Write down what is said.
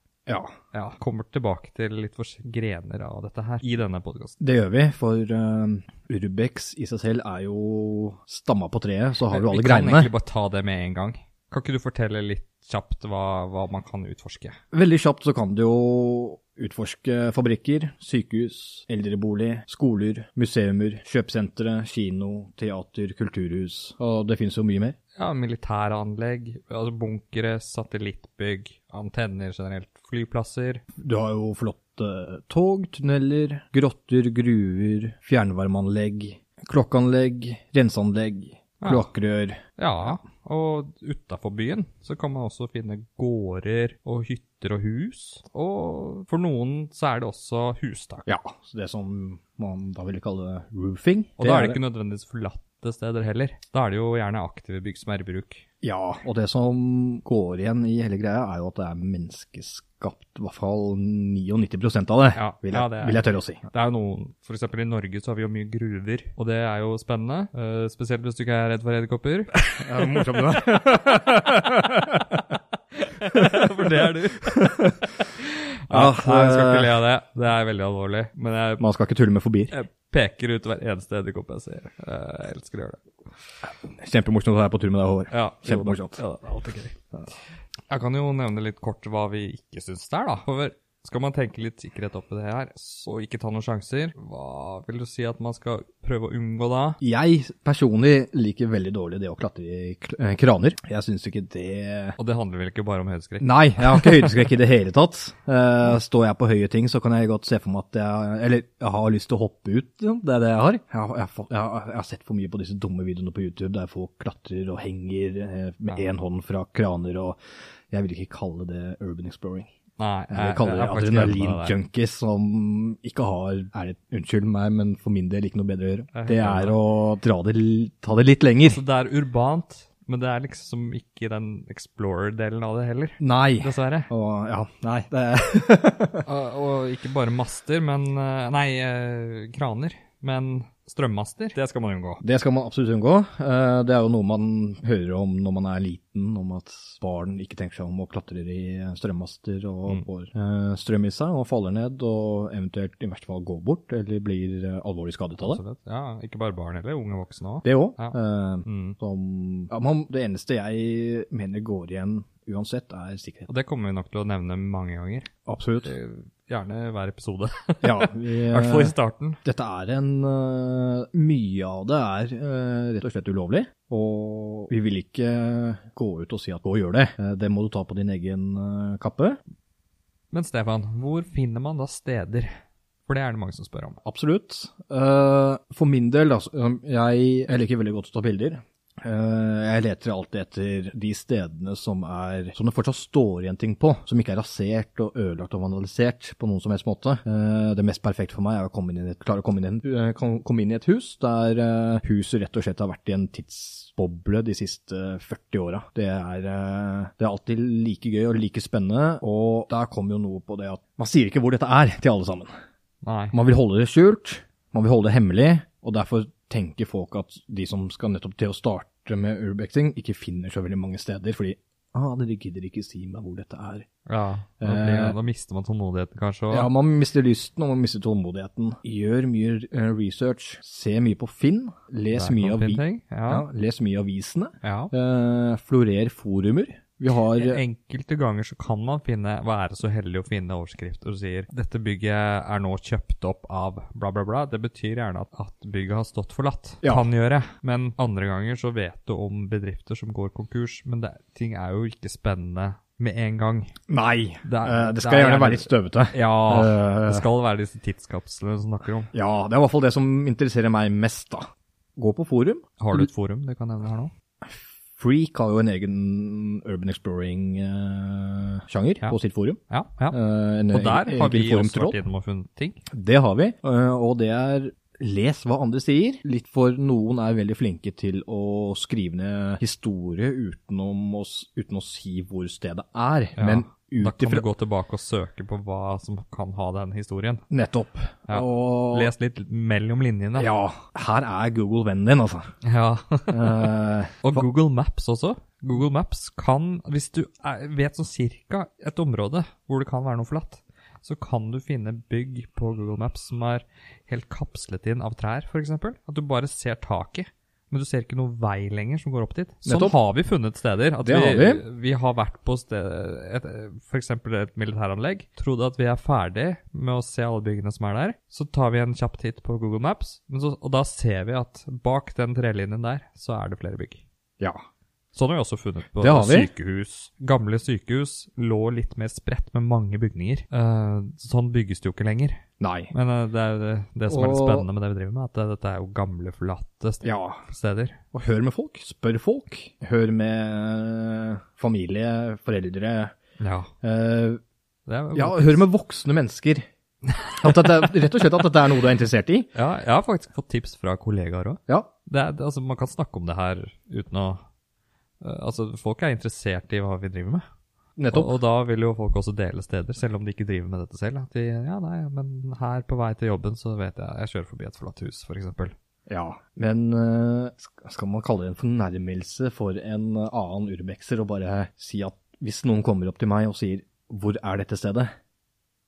Ja, Ja, kommer tilbake til litt for grener av dette her i denne podkasten. det gjør vi, for eh, Urbex i seg selv er jo stamma på treet, så har du alle Vi kan greinene. egentlig bare ta det med en gang. Kan ikke du fortelle litt kjapt hva, hva man kan utforske? Veldig kjapt så kan du jo utforske fabrikker, sykehus, eldrebolig, skoler, museumer, kjøpesentre, kino, teater, kulturhus, og det finnes jo mye mer. ja, militæranlegg, altså bunkere, satellittbygg, antenner generelt, flyplasser. Du har jo flotte tog, tunneller, grotter, gruver, fjernvarmeanlegg, klokkanlegg, renseanlegg, Ja. kloakkrør. Ja, og utafor byen så kan man også finne gårder og hytter og hus. Og for noen så er det også hustak. Ja, så det som man da ville kalle roofing. Og da er det ikke nødvendigvis forlatte steder heller. Da er det jo gjerne aktive bygg som er i bruk. Ja, og det som går igjen i hele greia, er jo at det er menneskeskapt. I hvert fall 99 av det, Ja, vil, jeg, ja, det er- vil jeg tørre å si. Det er jo noen, for eksempel i Norge så har vi jo mye gruver, og det er jo spennende. eh, spesielt hvis du ikke er redd for edderkopper. Ja, morsom du er. For det er du. Ah, eh. ja, Ja, eh, nei, jeg skal ikke le av det. Det er veldig alvorlig. Men jeg, Man skal ikke tulle med fobier. jeg peker ut hver eneste edderkopp jeg ser. Jeg elsker å gjøre det. Kjempemorsomt å være på tur med deg, Håvard. Ja, jo da. Kjempemorsomt. Ja, det er alltid gøy. Jeg kan jo nevne litt kort hva vi ikke syns der, da. For skal man tenke litt sikkerhet oppi det her, så ikke ta noen sjanser. Hva vil du si at man skal prøve å unngå da? Jeg personlig liker veldig dårlig det å klatre i kl- eh, kraner. Jeg syns ikke det Og det handler vel ikke bare om høydeskrekk? Nei, jeg har ikke høydeskrekk i det hele tatt. Eh, står jeg på høye ting, så kan jeg godt se for meg at jeg Eller jeg har lyst til å hoppe ut, ja. det er det jeg har. Jeg har, jeg har, fått- jeg har, jeg har sett for mye på disse dumme videoene på YouTube der folk klatrer og henger eh, med én hånd fra kraner og Jeg vil ikke kalle det urban exploring. Nei, Jeg jeg- kaller jeg det Eh, er faktisk enig med deg der. adrenalinjunkies som ikke har er det, Unnskyld meg, men for min del ikke noe bedre å gjøre. Jeg er helt Det enig. er å dra det, l- ta det litt lenger. Så det er urbant, men det er liksom ikke den explorer-delen av det heller, Nei. dessverre. Og ja, nei. Det er Og, og ikke bare master, men eh, Nei, eh, kraner. Men strømmaster, det skal man unngå. Det skal man absolutt unngå. Eh, Det er jo noe man hører om når man er liten, om at barn ikke tenker seg om og klatrer i strømmaster og Mm. får eh, strøm i seg og faller ned og eventuelt i verste fall går bort eller blir eh, alvorlig skadet av det. Absolutt. Ja, ikke bare barn heller, unge voksne Mm. òg. Det Eh, òg. Ja. Ja, man- det eneste jeg mener går igjen uansett, er sikkerhet. Og det kommer vi nok til å nevne mange ganger. Absolutt. Eh, Gjerne hver episode. Ja, I vi, eh, hvert fall i starten. Dette er en øh, Mye av det er øh, rett og slett ulovlig. Og vi vil ikke gå ut og si at gå og gjør det. Eh, Det må du ta på din egen øh, eh, kappe. Men Stefan, hvor finner man da steder? For det er det mange som spør om. Absolutt. Eh, for min del, altså, um, jeg, jeg liker veldig godt å ta bilder. Eh, jeg leter alltid etter de stedene som, er, som det fortsatt står igjen ting på, som ikke er rasert og ødelagt og vandalisert på noen som helst måte. Eh, det mest perfekte for meg er å komme inn i et, klare å komme inn, i en- eh, kom- komme inn i et hus der eh, huset rett og slett har vært i en tidsboble de siste 40 åra. Det, er, eh, det er alltid like gøy og like spennende, og der kom jo noe på det at man sier ikke hvor dette er til alle sammen. Nei. Man vil holde det skjult, man vil holde det hemmelig, og derfor tenker folk at de som skal nettopp til å starte med urbexing, ikke finner så veldig mange steder, fordi ah, dere gidder ikke si meg hvor dette er. Ja, da, blir, da mister man tålmodigheten kanskje. Og, Eh. Ja, man mister lysten, og man mister tålmodigheten. Gjør mye eh, research, se mye på Finn, les Det er mye, noen avi fine ting. ja. Ja. les mye avisene, ja. eh, florer forumer. Vi har eh, Enkelte ganger så kan man finne, være så heldig å finne overskrifter og sier dette bygget er nå kjøpt opp av bla, bla, bla. Det betyr gjerne at, at bygget har stått forlatt. Ja. Kan gjøre. Men andre ganger så vet du om bedrifter som går konkurs, men det, ting er jo ikke spennende med en gang. Nei, Det er- eh, det det skal er gjerne gjerne- være litt støvete. Ja, Eh. det skal være disse tidskapslene som snakker om. Ja, det er i hvert fall det som interesserer meg mest, da. Gå på forum. Har du et forum du kan nevne her nå? Freak har jo en egen urban exploring-sjanger Ja. på sitt forum. Ja, ja. Eh, en Og der egen- har vi også egen forumtråd. vært innom og funnet ting. Det har vi, eh, og det er Les hva andre sier, litt for noen er veldig flinke til å skrive ned historie utenom å, s- uten å si hvor stedet er. Ja, Men Da ut kan du ifra gå tilbake og søke på hva som kan ha den historien. Nettopp. Ja. Og Les litt mellom linjene. Ja, her er Google vennen din, altså. Ja. Eh, Og Google Maps også. Google Maps kan, hvis du er, vet sånn cirka et område hvor det kan være noe forlatt, så kan du finne bygg på Google Maps som er helt kapslet inn av trær, f.eks. At du bare ser taket, men du ser ikke noen vei lenger som går opp dit. Sånn Nettopp. har vi funnet steder. At Det har vi. vi. har vært på sted, f.eks. et militæranlegg. Trodde at vi er ferdig med å se alle byggene som er der. Så tar vi en kjapp titt på Google Maps, men så, og da ser vi at bak den trelinjen der, så er det flere bygg. ja. Sånn har vi også funnet på Det har vi. sykehus. Gamle sykehus lå litt mer spredt med mange bygninger. Eh, sånn bygges det jo ikke lenger. Nei. Men eh, det er jo det, det som er litt Og- spennende med det vi driver med, at det, dette er jo gamle, forlatte st- Ja. steder. Og hør med folk. Spør folk. Hør med eh, familie, foreldre. Ja. Eh, Det er, ja, hør med voksne mennesker. At dette, er- rett og slett at dette er noe du er interessert i. ja, jeg har faktisk fått tips fra kollegaer òg. Ja, Altså, man kan snakke om det her uten å eh, Altså, folk er interessert i hva vi driver med. Og, nettopp. og da vil jo folk også dele steder, selv om de ikke driver med dette selv. At de Ja, nei, men her på vei til jobben så vet jeg Jeg kjører forbi et forlatt hus, f.eks. Ja. Men eh, sk- skal man kalle det en fornærmelse for en annen urbexer og bare si at hvis noen kommer opp til meg og sier 'hvor er dette stedet',